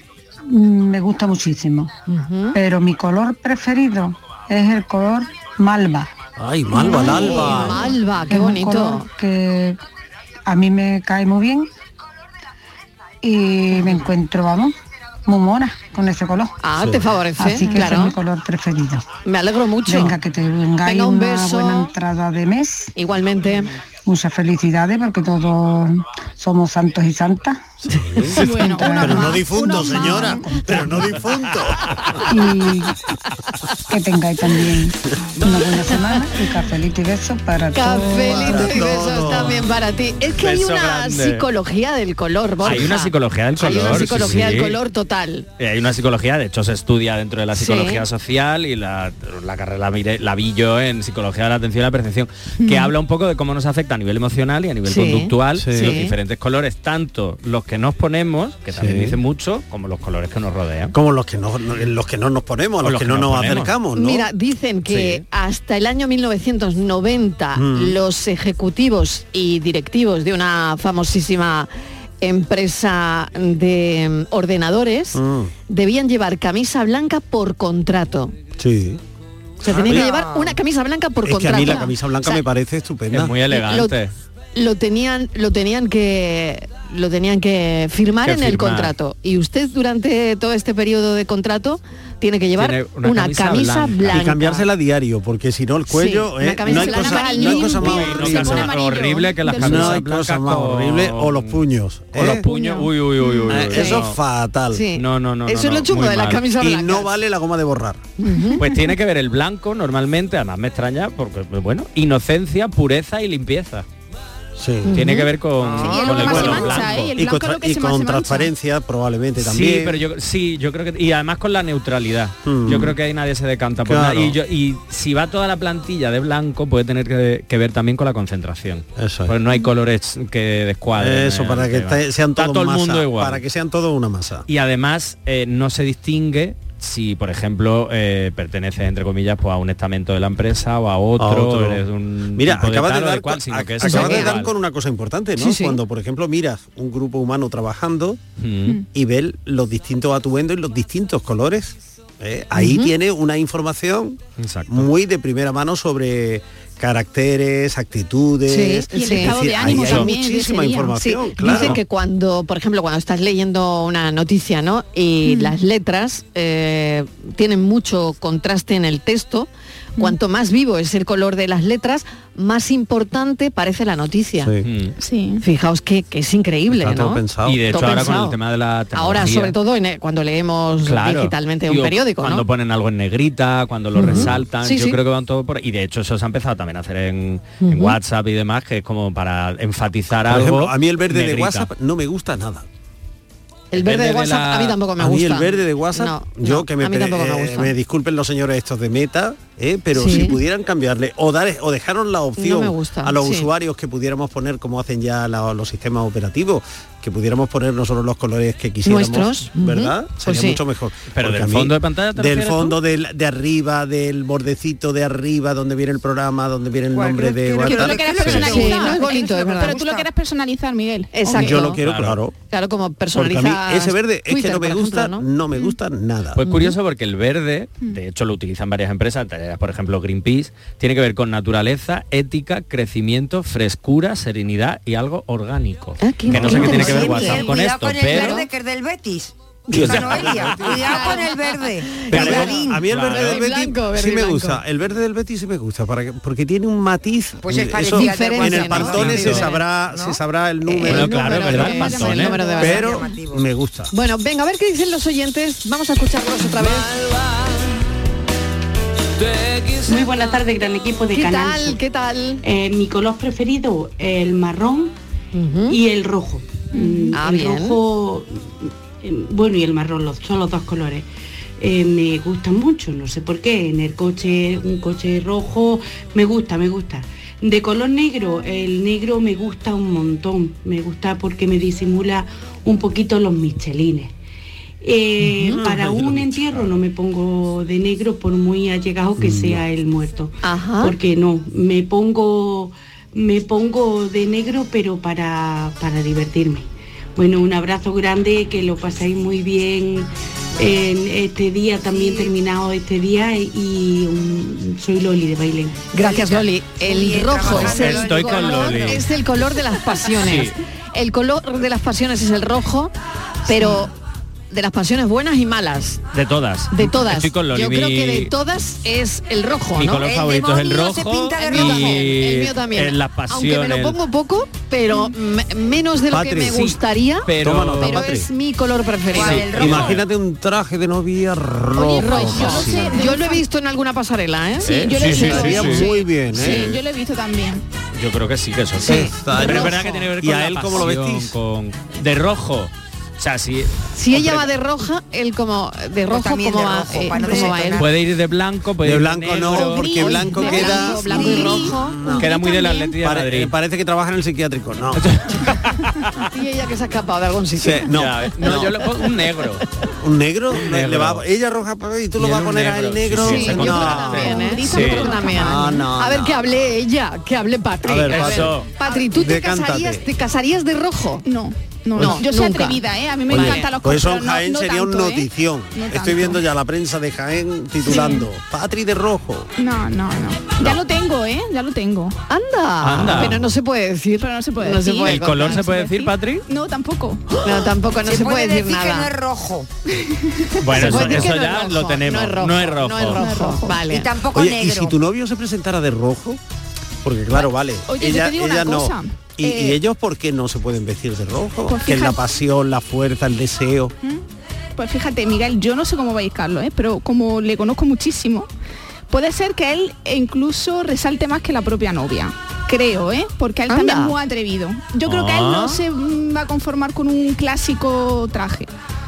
mm, me gusta muchísimo. Pero mi color preferido es el color malva. Ay, Malva, el alba. Malva, qué Es un bonito. color que a mí me cae muy bien y me encuentro, vamos, muy mona con ese color. Ah, Sí. te favorece, Así que ese claro. es mi color preferido. Me alegro mucho. Venga, que te vengáis Venga, un una beso. buena entrada de mes. Igualmente. Muchas felicidades porque todos somos santos y santas. pero no difunto, señora. Pero no difunto. Y que tengáis también una buena semana y cafelito y besos para todos. Cafelito y besos también para ti. Es que hay Beso una grande. psicología del color, Borja. Hay una psicología del Hay una color, sí, psicología sí. del color total. Eh, Hay una psicología, de hecho se estudia dentro de la Sí. psicología social y la, la carrera la, miré- la vi yo en psicología de la atención y la percepción, que Mm. habla un poco de cómo nos afecta a nivel emocional y a nivel Sí. conductual Sí. los Sí. diferentes colores, tanto los que nos ponemos, que también Sí. dice mucho, como los colores que nos rodean. Como los que no, no- los que no nos ponemos, los, Los que, que no nos nos ponemos. acercamos, ¿no? Mira, dicen que hasta el año 1990 Mm. los ejecutivos y directivos de una famosísima empresa de mm, ordenadores Mm. debían llevar camisa blanca por contrato. Sí. O sea, Ah, tenían que mira. llevar una camisa blanca por es que contrato. a mí la camisa blanca O sea, me parece estupenda. Es muy elegante. lo tenían lo tenían que lo tenían que firmar Que en el firmar. contrato y usted durante todo este periodo de contrato tiene que llevar Tiene una, camisa, blanca, Y cambiársela a diario, porque si no el cuello una eh, no camisa hay blanca cosa, no hay cosa más Uy, no, horrible. cosa más horrible que las camisas No hay cosa blancas más con- horrible o los puños. O los puños, uy, uy, uy, uy, Eh, uy, Eso no. es fatal. Sí. No, no, no, Eso no, es lo no, chungo muy de las mal. camisas Y no blancas. vale la goma de borrar. Pues tiene que ver el blanco normalmente, además me extraña, porque pues bueno, inocencia, pureza y limpieza. Sí. Tiene que ver con, Sí, y el con que más se color mancha, blanco. ¿eh? El Y blanco es lo con que tra- se y más con se mancha. transparencia probablemente Sí, también. Hmm. pero yo sí, yo creo que y además con la neutralidad. Yo creo que ahí nadie se decanta por Claro. nada. Y, yo- y si va toda la plantilla de blanco puede tener que, que ver también con la concentración. Eso Pues no hay colores que descuadren. Eh. Eso, eh, para que va. te- sean Está todos todo el masa, mundo igual. Para que sean todos una masa. Y además eh, no se distingue si, por ejemplo, eh, perteneces, entre comillas, pues, a un estamento de la empresa o a otro. otro. eres un Mira, tipo acabas de, tal o dar, cual, con- sino ac- que es acabas todo de dar igual. con una cosa importante, ¿no? Sí, sí. Cuando, por ejemplo, miras un grupo humano trabajando Mm. y ves los distintos atuendos y los distintos colores, ¿eh? ahí Ujú. tiene una información Exacto. muy de primera mano sobre caracteres, actitudes, Sí, y es el estado decir, de ahí ánimo hay también. de ese muchísima día. información, Sí, claro. Dicen que cuando, por ejemplo, cuando estás leyendo una noticia, ¿no? Y Mm. las letras eh, tienen mucho contraste en el texto. Mm. Cuanto más vivo es el color de las letras, más importante parece la noticia. Sí. Fijaos que, que es increíble, Está todo ¿no? pensado. Mm. Y de hecho Todo ahora con pensado. el tema de la Ahora, tecnología. sobre todo en el- cuando leemos Claro. digitalmente un Digo, periódico, Cuando ¿no? ponen algo en negrita, cuando lo resaltan, Sí, yo sí. creo que van todo por ahí. Y de hecho eso se ha empezado también a hacer en, en Ujú. WhatsApp y demás, que es como para enfatizar Por algo. ejemplo, a mí el verde de negrita. WhatsApp no me gusta nada. El verde de WhatsApp a mí tampoco me a mí gusta. el verde de WhatsApp, No, yo no, que me, a mí pre- tampoco me eh, gusta. me disculpen los señores estos de Meta, eh, pero Sí. si pudieran cambiarle o dar o dejaron la opción No me gusta, a los sí. usuarios que pudiéramos poner como hacen ya la- los sistemas operativos, que pudiéramos poner nosotros los colores que quisiéramos, Nuestros, ujú. ¿verdad? Pues Sería sí. mucho mejor. Pero Porque del a mí- fondo de pantalla te del refieres tú? fondo del- de arriba, del bordecito de arriba donde viene el programa, donde viene el nombre de Pero tú lo quieres Sí. personalizar. Sí, no es bonito, es verdad. Pero tú lo quieres personalizar, Miguel. Exacto. Yo lo quiero claro. Claro, como Porque a personalizar. mí ese verde es que no me gusta, ¿no? me gusta nada. Pues curioso porque el verde, de hecho lo utilizan varias empresas, entre ellas, por ejemplo Greenpeace, tiene que ver con naturaleza, ética, crecimiento, frescura, Ah, serenidad y algo orgánico. que no sé qué tiene que ver Oye, WhatsApp Miguel, con cuidado esto, con el pero verde que es del Betis. Y, o sea, Noelia, cuidado con el verde. Pero cuidadín. a mí el verde del Y Betis blanco, verde sí y me blanco. gusta. El verde del Betis sí me gusta para que- porque tiene un matiz. Pues es eso- parecido al del en Barcelona, el ¿no? Pantone se Diferente, sabrá se sabrá el número. número claro, de- ¿verdad? El Pantone. número de bastante pero me gusta. Bueno, venga, a ver qué dicen los oyentes. Vamos a escucharlos otra vez. Muy buenas tardes, gran equipo de ¿Qué Canal tal? Sur. ¿Qué tal? Eh, mi color preferido, el marrón y el rojo. Mm, Ah, el bien. rojo, eh, bueno, y el marrón, los, son los dos colores. Eh, me gustan mucho, no sé por qué. En el coche, un coche rojo, me gusta, me gusta. De color negro, el negro me gusta un montón. Me gusta porque me disimula un poquito los michelines. Eh, Ujú. para un entierro no me pongo de negro por muy allegado que sea el muerto. Porque no, me pongo me pongo de negro pero para, para divertirme. Bueno, un abrazo grande, que lo paséis muy bien en este día, también terminado este día y un- soy Loli de Bailén. Gracias Loli. El rojo es el, Estoy con color, Loli. es el color de las pasiones. Sí. El color de las pasiones es el rojo, pero de las pasiones buenas y malas. De todas. De todas. Estoy con Loli. Yo creo mi- que de todas es el rojo, mi ¿no? color favorito es el rojo El mío también, y el mío también. en las Aunque me pasiones. lo pongo poco, pero me- menos de lo Patri, que me sí. gustaría. Pero- Toma nota, pero Patri. es mi color preferido. Imagínate un traje de novia rojo. Oye, Roy, yo, no así. sé, yo lo he visto en alguna pasarela, ¿eh? Sí, ¿Eh? yo lo he Sí, sí, visto. sí, Sería sí. muy bien, Sí, ¿eh? yo lo he visto también. Yo creo que sí, que eso Sí, sí. está Pero es rojo. verdad que tiene que ver ¿Y con a la él cómo lo pasión, vestís? con- de rojo. O sea, si Si ella va de roja, él como de rojo, también como de va, rojo, eh, para no cómo va él. puede ir de blanco, puede De ir blanco no, negro. porque Gris, blanco de queda- blanco, blanco y rojo. Queda muy del Atleti de Pare- eh, Madrid. Parece que trabaja en el psiquiátrico. No. Y ella que se ha escapado de algún sitio. Sí, no. Ya, no, yo lo pongo un negro. ¿Un negro? Le va- ella roja y tú lo Y vas a él un poner al negro, sí, negro. sí, se no. contrasta. También, ¿eh? Sí. Yo creo que también. No, no, a ver, no. que hable ella, que hable Patri. A ver, Eso. Patri, ¿tú te Decántate. casarías, te casarías de rojo? No, no, No, yo soy nunca. atrevida, ¿eh? A mí me Oye, encantan los Pues eso en colores, pero Jaén no, no sería tanto, un ¿eh? notición. No tanto. Estoy viendo ya la prensa de Jaén titulando Patri de Rojo. No, no, no. Ya lo tengo, ¿eh? Ya lo tengo. Anda. Anda. Pero no se puede decir. Pero no se puede No se decir. puede ¿El color se puede decir, Patri? No, tampoco. No, tampoco, no se, puede decir, que no nada. es rojo. Bueno, Se eso, puede decir eso que no es ya rojo, lo tenemos. no es rojo, No es rojo. no es rojo. Vale. Y tampoco Oye, ¿y negro. si tu novio se presentara de rojo? Porque claro, vale. Oye, yo ella te digo una ella no. cosa. ¿Y, y Eh, ellos por qué no se pueden vestir de rojo? Pues que es la fíjate. pasión, la fuerza, el deseo. Pues fíjate, Miguel, yo no sé cómo vais Carlos, ¿eh? pero como le conozco muchísimo, puede ser que él e incluso resalte más que la propia novia. Creo, ¿eh? Porque él también es Anda. muy atrevido. Yo creo que él Ah. no se mm, va a conformar con un clásico traje.